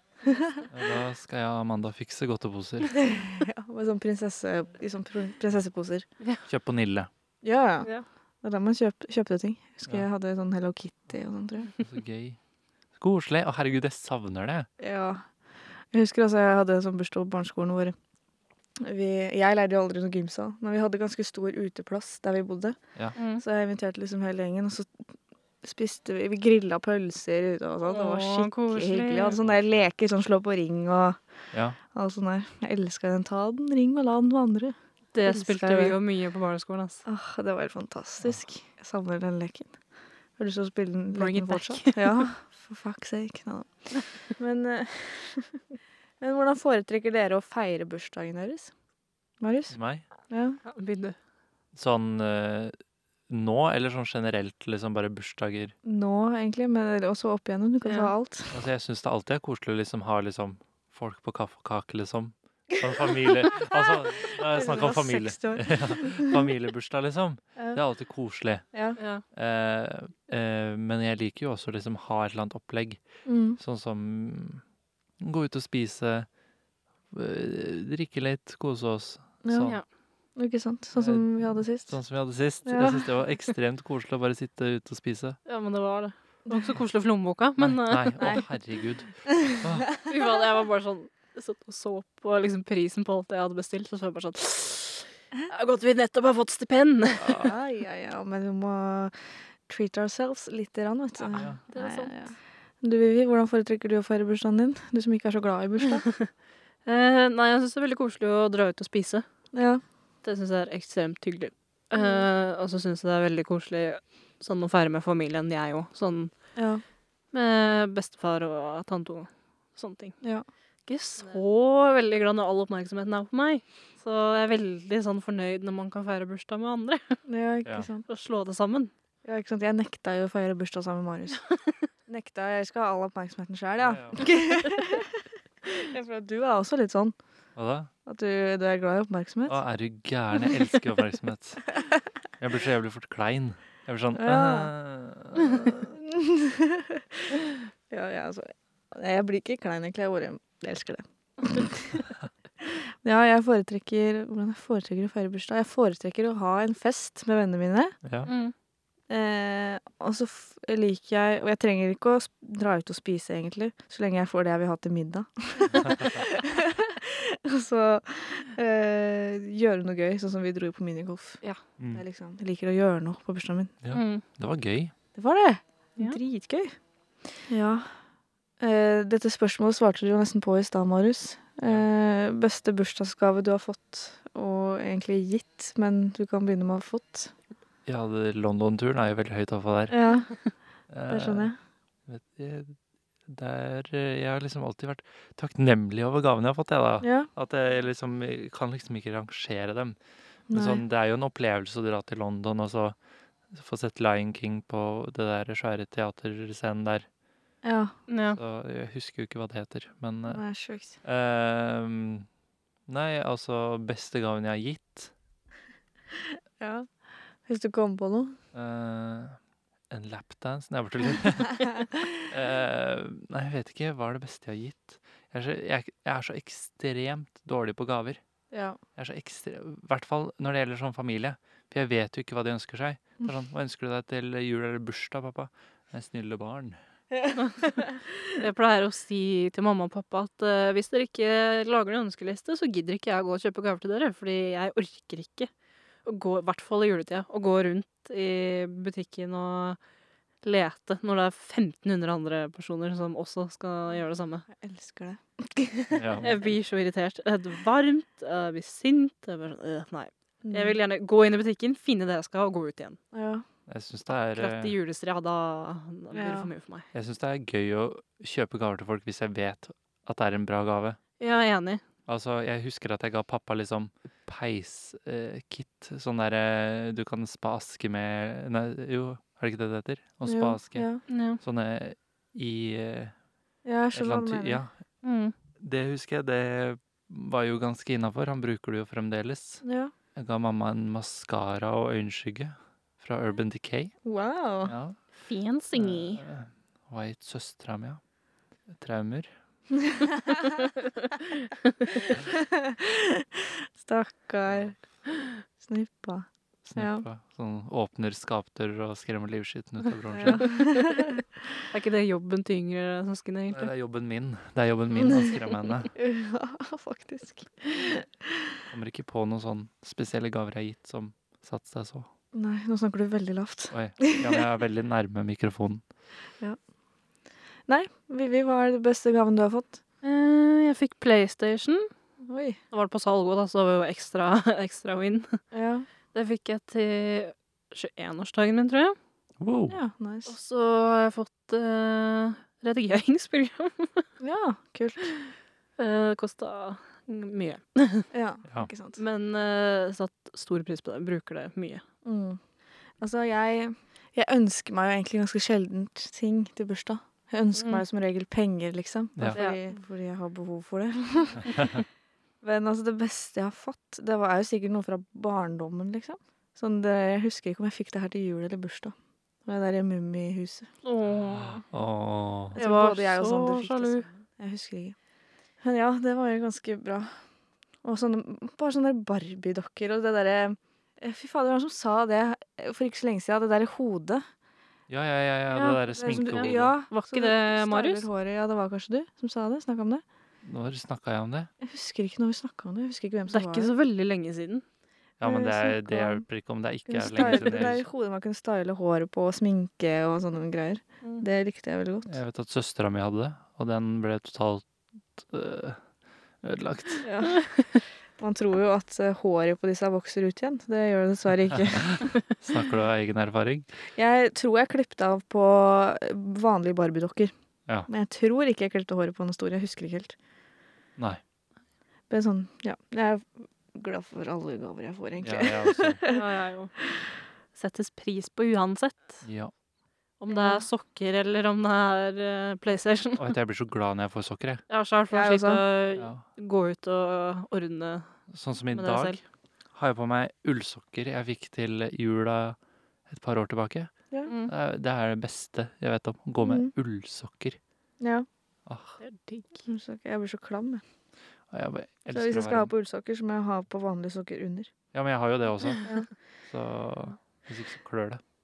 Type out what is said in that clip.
Da skal jeg og Amanda fikse godteposer. Ja, med sånn prinsesse, i sånn pr- prinsesseposer. Kjøp på Nille. Ja, ja. Ja. Det er da man kjøp, kjøpte ting. Husker Ja. jeg hadde sånn Hello Kitty og sånn, tror jeg. Så gøy. Så Koselig. Å, herregud, jeg savner det. Ja. Jeg husker altså jeg hadde en sånn bursdag på barneskolen hvor vi, jeg leide jo aldri noen gymsal, men vi hadde ganske stor uteplass der vi bodde. mm. Så jeg inviterte liksom hele gjengen, og så spiste vi Vi grilla pølser ute og sånn. Det var Åh, skikkelig koselig. hyggelig. Jeg hadde sånne der leker, sånn slå på ring og Ja. alt sånt der. Jeg elska den. Ta den, ring og la den vandre. Det Elsker spilte det. vi jo mye på barneskolen, altså. ass. Åh, det var helt fantastisk. Jeg savner den leken. Har du lyst til å spille den Bring leken it back. fortsatt? Ja, for fuck's sake. Nei da. Men, eh, men hvordan foretrekker dere å feire bursdagen deres? Marius? Til meg. Ja. Ja, Begynn du. Sånn eh, nå, eller sånn generelt, liksom bare bursdager. Nå, egentlig, men også opp igjennom. Du kan ta Ja. alt. Altså, jeg syns det alltid er koselig å liksom ha liksom folk på kaffekake, liksom. Sånn familie Altså, da er det snakk om familie. 60 år. Ja, familiebursdag, liksom. Det er Ja. alltid koselig. Ja. Ja. Eh, eh, men jeg liker jo også å liksom ha et eller annet opplegg. Mm. Sånn som gå ut og spise, eh, drikke litt, kose oss. Ja. Sånn, Ja. Ikke sant? Sånn som vi hadde sist. sånn som vi hadde sist. Ja. Jeg syns det var ekstremt koselig å bare sitte ute og spise. ja, men det var det. Det var ikke så koselig for lommeboka, men nei, eh, nei, nei. Å, herregud. Fy faen, jeg var bare sånn Satt og så på liksom prisen på alt jeg hadde bestilt, og så var jeg bare sånn Det er godt vi nettopp har fått stipend! Ja, ja, ja. Men vi må treat ourselves lite grann, vet du. Ja, det sånn. er Ja, ja, sant. ja. Du, Vivi, hvordan foretrekker du å feire bursdagen din? Du som ikke er så glad i bursdag. Eh, nei, jeg syns det er veldig koselig å dra ut og spise. Ja. Det syns jeg er ekstremt hyggelig. Eh, og så syns jeg det er veldig koselig sånn å feire med familien, jeg òg. Sånn ja. med bestefar og tante og sånne ting. Ja. Ikke så veldig glad når all oppmerksomheten er på meg. Så jeg er veldig sånn fornøyd når man kan feire bursdag med andre. Ja, ikke Ja. sant. Og slå det sammen. Ja, ikke sant. Jeg nekta jo å feire bursdag sammen med Marius. nekta, Jeg skal ha all oppmerksomheten sjøl, ja. Jeg føler at Du er også litt sånn. Hva da? At du, du er glad i oppmerksomhet. Å, er du gæren? Jeg elsker oppmerksomhet. Jeg blir så jævlig fort klein. Jeg blir sånn «Øh». ja, ja, altså. Nei, Jeg blir ikke klein, egentlig. Jeg bare jeg elsker det. ja, jeg foretrekker Hvordan jeg foretrekker å feire bursdag? Jeg foretrekker å ha en fest med vennene mine. Ja. Mm, Eh, og så f liker jeg Og jeg trenger ikke å sp- dra ut og spise, egentlig, så lenge jeg får det jeg vil ha til middag. Og så eh, gjøre noe gøy, sånn som vi dro på minigolf. Mm. Jeg, liksom, jeg liker å gjøre noe på bursdagen min. Ja. Mm. Det var gøy. Det var det. Ja. Dritgøy. Ja. Eh, dette spørsmålet svarte du jo nesten på i stad, Marius. Eh, beste bursdagsgave du har fått, og egentlig gitt, men du kan begynne med å ha fått. Ja, det- London-turen er jo veldig høyt oppe der. Ja, Eh, det skjønner jeg. Vet, jeg, der, eh, jeg har liksom alltid vært takknemlig over gavene jeg har fått. Jeg, da. Ja, At jeg liksom jeg kan liksom ikke rangere dem. Men nei. sånn, det er jo en opplevelse å dra til London og så få sett Lion King på det der svære teaterscenen der. Ja, Ja. Så jeg husker jo ikke hva det heter, men eh, det er sjukt. ehm, Nei, altså Beste gaven jeg har gitt Ja. Hvis du kom på noe. eh, En lapdance? Nei, jeg bare tuller. Eh, nei, jeg vet ikke. Hva er det beste jeg har gitt? Jeg er så, jeg, jeg er så ekstremt dårlig på gaver. ja. Jeg er så ekstre... I hvert fall når det gjelder sånn familie. For jeg vet jo ikke hva de ønsker seg. Det er sånn, Hva ønsker du deg til jul eller bursdag, pappa? En snille barn. Jeg pleier å si til mamma og pappa at eh, hvis dere ikke lager en ønskeliste, så gidder ikke jeg å gå og kjøpe gaver til dere, fordi jeg orker ikke å gå, i hvert fall i juletida, å gå rundt i butikken og lete når det er 1500 andre personer som også skal gjøre det samme. Jeg elsker det. Ja. Jeg blir så irritert. Jeg blir varmt, jeg blir sint. Jeg, blir sånn, øh, nei. jeg vil ja. gjerne gå inn i butikken, finne det jeg skal, og gå ut igjen. Mm. Jeg syns det, er, Akkurat i eh, julestria, da, da blir det Ja. for mye for meg. jeg synes det er gøy å kjøpe gaver til folk hvis jeg vet at det er en bra gave. Jeg er enig. Altså, Jeg husker at jeg ga pappa liksom peiskit. Eh, kit, sånn derre du kan spa aske med Nei, jo, er det ikke det det heter? Å Jo, spa aske. Ja. Ja. Sånne i ja, eh, jeg et eller skjønner hva du annet ty- mener. Ja, Mm. Det husker jeg, det var jo ganske innafor. Han bruker det jo fremdeles. Ja. Jeg ga mamma en maskara og øyenskygge fra Urban Decay. Wow. Ja. Fancy. Eh, Hun har gitt søstera mi, ja. Traumer. Stakkar. Snippa. Snippa. Sånn åpner skapdører og skremmer livskiten ut av broren sin. Ja. Eh, Er ikke det jobben til yngre søsken, Nei, Eh. egentlig? Det er jobben min. Det er jobben min å skremme henne. ja, faktisk. Kommer ikke på noen sånn spesielle gaver jeg har gitt som satte seg så. Nei, nå snakker du veldig lavt. Oi. Ja, men jeg er veldig nærme mikrofonen. Vivi, hva er den beste gaven du har fått? Eh, Jeg fikk PlayStation. Oi. Da var det på salg òg, da, så det var jo ekstra, ekstra win. Ja, Det fikk jeg til 21-årsdagen min, tror jeg. Wow. ja Og nice. så har jeg fått eh, redigeringsprogram. Ja, kult. Uh, Kosta mye. Ja, Ja. ikke sant. Men uh, satt stor pris på det. Bruker det mye. Mm. Altså, jeg, jeg ønsker meg jo egentlig ganske sjeldent ting til bursdag. Jeg ønsker Mm. meg som regel penger, liksom. Ja. Fordi, fordi jeg har behov for det. Men altså, det beste jeg har fått, det var er jo sikkert noe fra barndommen, liksom. Sånn det, jeg husker ikke om jeg fikk det her til jul eller bursdag. Det var det der mummihuset. Åh. Åh. Jeg tror både jeg og Sander fikk det Jeg husker ikke. Men ja, det var jo ganske bra. Og sånne, bare sånne der Barbie-dokker og det derre eh, Fy fader, hvem var det som sa det eh, for ikke så lenge siden? Det derre hodet. Ja, ja, ja, ja, det Ja, Det derre er som du- sminkehodet. Ja, Var så ikke du det styler Marius? Håret. Ja, det var kanskje du som sa det? Snakka om det? Når snakka jeg om det? Jeg husker ikke når vi snakka om det. Jeg husker ikke hvem Det som er var ikke så veldig lenge siden. Ja, Eh, men det, er, snakket det om- hjelper ikke om det ikke Kunne er lenge style, siden. det der Jeg, hodet man kunne style håret på, og sminke og sånne greier. Mm. Det likte jeg veldig godt. jeg vet at søstera mi hadde det, og den ble totalt øh, ødelagt. Ja. Man tror jo at eh, håret på disse vokser ut igjen. Det gjør det dessverre ikke. Snakker du av egen erfaring? Jeg tror jeg klippet av på eh, vanlige Barbie-dokker. Ja. Men jeg tror ikke jeg klippet håret på den store. Jeg husker ikke helt. Nei. Men sånn, ja. Jeg er glad for alle gaver jeg får, Ja, egentlig. jeg også. Ja, jeg jo. Settes pris på uansett. Ja. Om det Ja. er sokker eller om det er eh, PlayStation. Og vet du, jeg blir så glad når jeg får sokker, jeg. Jeg har sjøl Jeg slitt å Ja. gå ut og ordne Sånn som i med det dag selv. har jeg på meg ullsokker jeg fikk til jula et par år tilbake. Mm. Det er- det er det beste jeg vet om. å Gå med Mm. ullsokker. Ja. Ah, Det er digg. Ullsokker. Jeg blir så klam. Jeg. og jeg bare Så elsker hvis å jeg skal være ha på ullsokker, så må jeg ha på vanlige sokker under. Ja, men jeg har jo det også. Ja. Så hvis ikke så klør det.